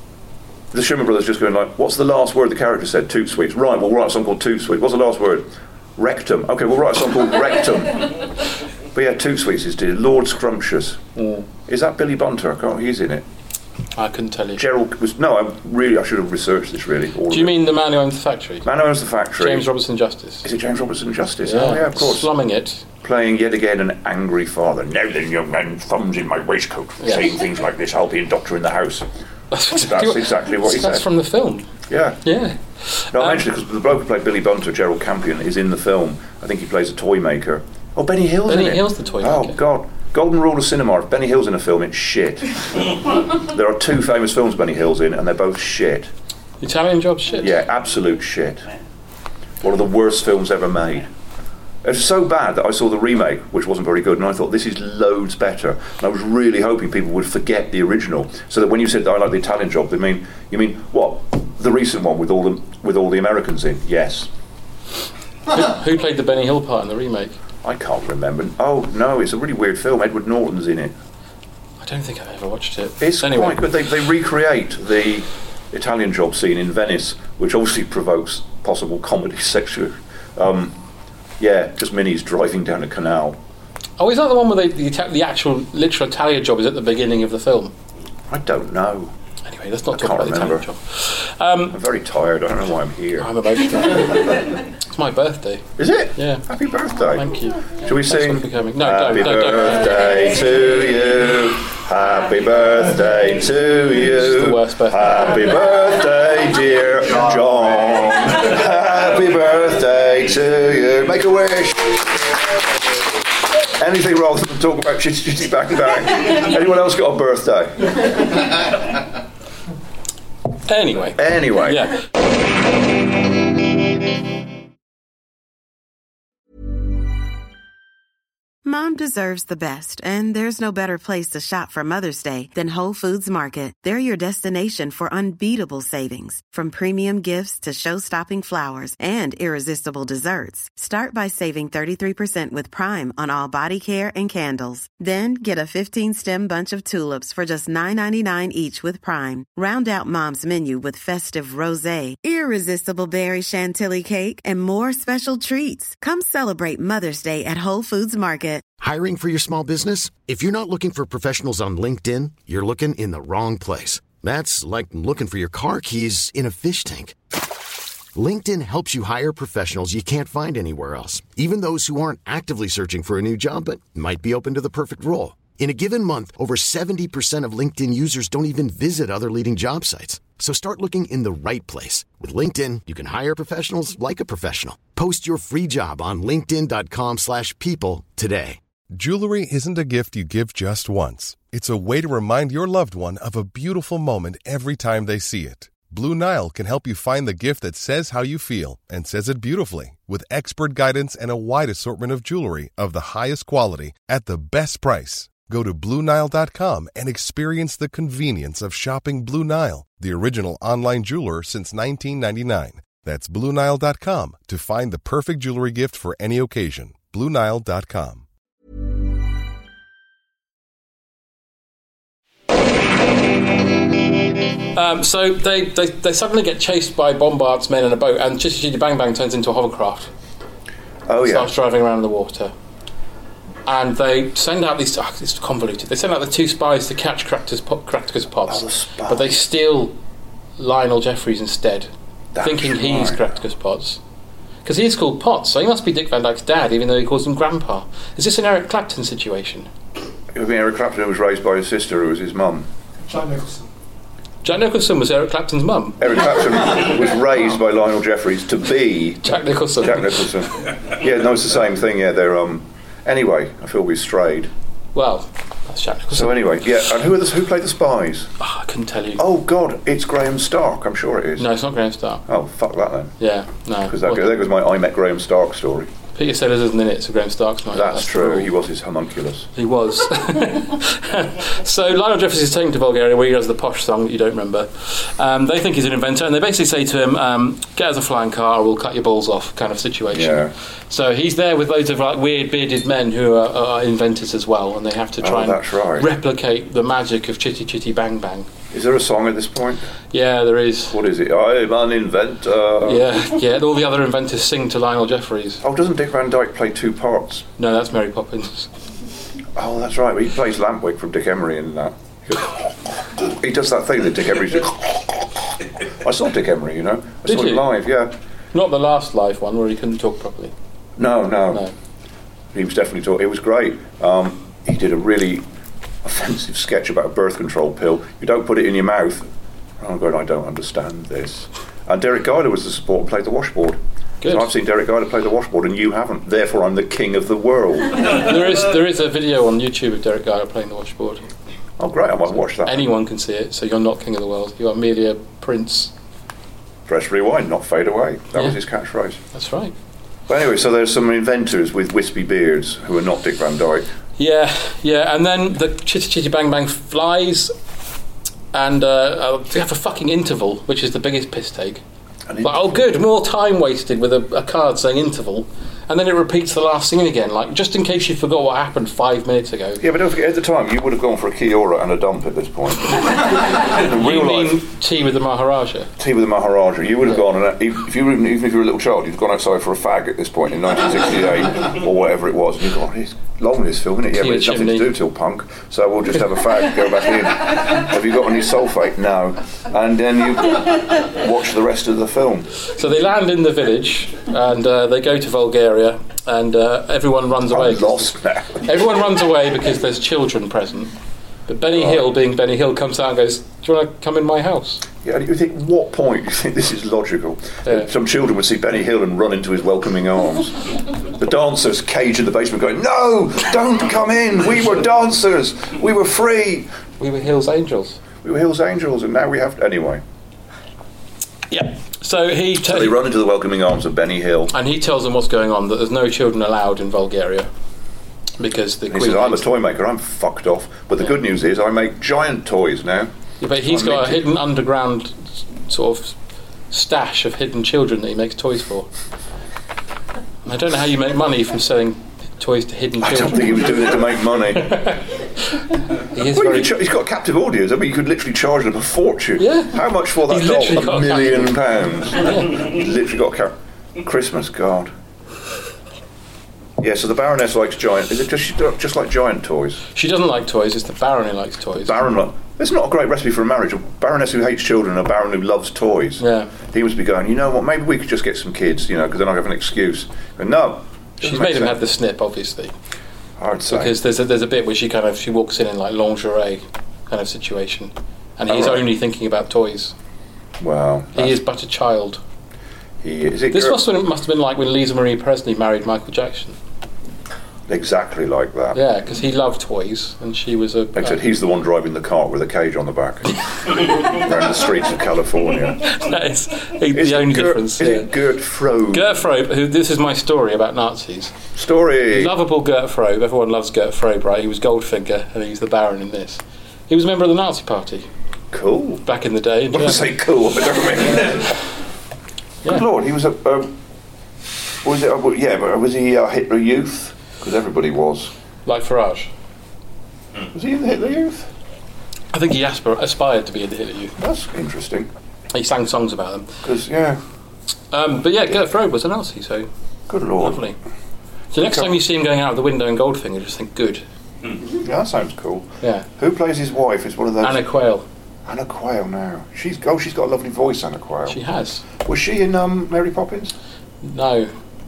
the Schumer brothers just going like, "What's the last word the character said?" Toot sweets. Right, we'll write a song called Toot Sweets. What's the last word? Rectum. Okay, we'll write a song called Rectum. But yeah, Toot Sweets is dear. Lord Scrumptious. Mm. Is that Billy Bunter? I can't. He's in it. I couldn't tell you. Gerald was no. I really, I should have researched this. Really. All Do you mean the man who owns the factory? Man owns the factory. James Robinson Justice. Is it James Robertson Justice? Oh yeah, of course. Slumming it. Playing yet again an angry father. Now then, young man, thumbs in my waistcoat, Yeah. saying things like this. I'll be a doctor in the house. That's That's exactly what he That's said. from the film. Yeah. Yeah. Um, No, I mentioned because the bloke who played Billy Bunter, Gerald Campion, is in the film. I think he plays a toy maker. Oh, Benny Hill's Benny in it. Hill's the toy Oh, maker. God. Golden rule of cinema. If Benny Hill's in a film, it's shit. there are two famous films Benny Hill's in, and they're both shit. Italian job shit. Yeah, absolute shit. One of the worst films ever made. It was so bad that I saw the remake, which wasn't very good, and I thought this is loads better. And I was really hoping people would forget the original, so that when you said I like the Italian job, they mean you mean what the recent one with all the with all the Americans in? Yes, Who, who played the Benny Hill part in the remake? I can't remember. Oh no, it's a really weird film. Edward Norton's in it. I don't think I've ever watched it. It's anyway, quite good. They, they recreate the Italian job scene in Venice, which obviously provokes possible comedy sexual. Um, yeah, just Minnie's driving down a canal. Oh, is that the one where they, the, Ita- the actual literal Italian job is at the beginning of the film? I don't know. Anyway, let's not I talk can't about the remember. Italian job. Um, I'm very tired. I don't know why I'm here. I'm emotional. it's my birthday. Is it? Yeah. Happy birthday. Thank you. Shall we sing? Thanks for coming. No, Happy don't, don't, don't. birthday to you. Happy birthday to you. the worst birthday. Happy birthday, dear John. Happy birthday to you. Make a wish. Anything rather than talk about shitty shitty bang bang. Anyone else got a birthday? Anyway. Anyway. Yeah. Mom deserves the best, and there's no better place to shop for Mother's Day than Whole Foods Market. They're your destination for unbeatable savings, from premium gifts to show-stopping flowers and irresistible desserts. Start by saving 33% with Prime on all body care and candles. Then get a 15-stem bunch of tulips for just $9.99 each with Prime. Round out Mom's menu with festive rosé, irresistible berry chantilly cake, and more special treats. Come celebrate Mother's Day at Whole Foods Market. Hiring for your small business? If you're not looking for professionals on LinkedIn, you're looking in the wrong place. That's like looking for your car keys in a fish tank. LinkedIn helps you hire professionals you can't find anywhere else, even those who aren't actively searching for a new job but might be open to the perfect role. In a given month, over 70% of LinkedIn users don't even visit other leading job sites. So start looking in the right place. With LinkedIn, you can hire professionals like a professional. Post your free job on linkedin.com/people slash people today. Jewelry isn't a gift you give just once. It's a way to remind your loved one of a beautiful moment every time they see it. Blue Nile can help you find the gift that says how you feel and says it beautifully with expert guidance and a wide assortment of jewelry of the highest quality at the best price. Go to BlueNile.com and experience the convenience of shopping Blue Nile, the original online jeweler since 1999. That's BlueNile.com to find the perfect jewelry gift for any occasion. BlueNile.com. Um, so they, they, they suddenly get chased by Bombard's men in a boat, and Chitty Chitty Bang Bang turns into a hovercraft. Oh yeah. Starts driving around in the water, and they send out these. ah, it's convoluted. They send out the two spies to catch Cracker's po- Cracker's pods, Oh, but they steal Lionel Jeffries instead, thinking he's Cracker's pods. Because he is called Potts, so he must be Dick Van Dyke's dad, even though he calls him Grandpa. Is this an Eric Clapton situation? It would be Eric Clapton who was raised by his sister, who was his mum. Jack Nicholson. Jack Nicholson was Eric Clapton's mum. Eric Clapton was raised by Lionel Jeffries to be Jack Nicholson. Jack Nicholson. Yeah, no, it's the same thing. Yeah, they're um. Anyway, I feel we strayed. Well, that's Jack Nicholson. So anyway, yeah, and who are the, who played the spies? Oh, I couldn't tell you. Oh God, it's Graham Stark. I'm sure it is. No, it's not Graham Stark. Oh fuck that then. Yeah, no. Because that, that was my I met Graham Stark story. Peter Sellers isn't in it, so Graham Stark's not. in it. That's true. He was his homunculus. He was. so Lionel Jeffries is taken to Bulgaria where he does the posh song that you don't remember. Um, they think he's an inventor and they basically say to him, um, get us a flying car or we'll cut your balls off kind of situation. Yeah. So he's there with loads of like weird bearded men who are, are inventors as well and they have to Oh, try and that's right. replicate the magic of Chitty Chitty Bang Bang. Is there a song at this point? Yeah, there is. What is it? I'm an inventor. Yeah, yeah, and all the other inventors sing to Lionel Jeffries. Oh, doesn't Dick Van Dyke play two parts? No, that's Mary Poppins. Oh, that's right. He plays Lampwick from Dick Emery in that. He does that thing that Dick Emery. does. I saw Dick Emery, you know. I Did saw him you? live. Yeah. Not the last live one where he couldn't talk properly. No, no. No. He was definitely talking. It was great. Um, he did a really offensive sketch about a birth control pill. You don't put it in your mouth. And I'm going, I don't understand this. And Derek Guider was the support and played the washboard. Good. So I've seen Derek Guider play the washboard, and you haven't. Therefore, I'm the king of the world. Uh, there is there is a video on YouTube of Derek Geiger playing the washboard. oh, great! I might watch that. Anyone can see it, so you're not king of the world. You are merely a prince. Press rewind, not fade away. That was Yeah. his catchphrase. That's right. But anyway, so there's some inventors with wispy beards who are not Dick Van Dyke. Yeah, yeah. And then the chitty chitty bang bang flies, and uh, uh, they have a fucking interval, which is the biggest piss take. Like, oh, good, more time wasted with a, a card saying interval, and then it repeats the last thing again, like just in case you forgot what happened five minutes ago. Yeah, but don't forget, at the time, you would have gone for a Kiora and a dump at this point. In real you life, mean tea with the Maharaja? tea with the Maharaja. You would have gone, and uh, if if you were, even if you were a little child, you'd gone outside for a fag at this point in 1968 or whatever it was. And you'd gone, it's long this film, isn't it? Yeah, Tea but with it's nothing to chimney. do till punk, so we'll just have a fag, go back in. Have you got any sulfate? No. And then you watch the rest of the film. So they land in the village and uh, they go to Bulgaria, and uh, everyone runs away. I'm lost now. Everyone runs away because there's children present. But Benny Right. Hill, being Benny Hill, comes out and goes, "Do you want to come in my house?" Yeah, and you think, what point do you think this is logical? Yeah. Some children would see Benny Hill and run into his welcoming arms. the dancers caged in the basement going, No, don't come in. We were dancers. We were free. We were Hill's angels. We were Hill's angels, and now we have. Anyway. Yeah. So he So they run into the welcoming arms of Benny Hill. and he tells them what's going on. That there's no children allowed in Bulgaria because the And he Queen. says, I'm a toy maker. I'm fucked off. But the good news is, I make giant toys now. Yeah, but he's I got a make- hidden underground s- sort of stash of hidden children that he makes toys for. And I don't know how you make money from selling toys to hidden I children. don't think he was doing it to make money. He is Well, very- you could cha- he's got a captive audience. I mean, you could literally charge them a fortune. Yeah. How much for that He's doll? literally got A a million captive- pounds. Yeah. He's literally got a cap- Christmas card. Yeah, so the Baroness likes giant. Is it just she don't- just like giant toys? She doesn't like toys. It's the Baron who likes toys. Baron, lo- it's not a great recipe for a marriage. A Baroness who hates children, and a Baron who loves toys. Yeah. He must be going. You know what? Maybe we could just get some kids. You know, because then I have an excuse. But no, She's doesn't made make him sense. have the snip, obviously, I'd say. because there's a, there's a bit where she kind of she walks in in like lingerie kind of situation, and Oh, he's right. only thinking about toys. wow. He is but a child. He is. it This Europe? must have, must have been like when Lisa Marie Presley married Michael Jackson. exactly like that. Yeah, because he loved toys, and she was a. Except he's the one driving the cart with a cage on the back around the streets of California. that is the only difference. is yeah. it Gert Frobe? Gertfrobe, who this is my story about Nazis. Story. Lovable Gertfrobe. Everyone loves Gertfrobe, right? He was Goldfinger, and he's the Baron in this. He was a member of the Nazi Party Cool. back in the day. in When I say Germany. cool, I don't mean. Good lord, he was a. Um, was it? uh, yeah, but was he uh, Hitler Youth? Because everybody was. Like Farage. Was he in the Hitler Youth? I think he aspir- aspired to be in the Hitler Youth. That's interesting. He sang songs about them. Because yeah, Um, but yeah, Gert Frobe was a Nazi, so good lord. lovely. So next time you see him going out of the window in Goldfinger, just think, good. Yeah, that sounds cool. Yeah. Who plays his wife? It's one of those. Anna Quayle. Anna Quayle now. She's oh, she's got a lovely voice, Anna Quayle. She has. Was she in um, Mary Poppins? No. Is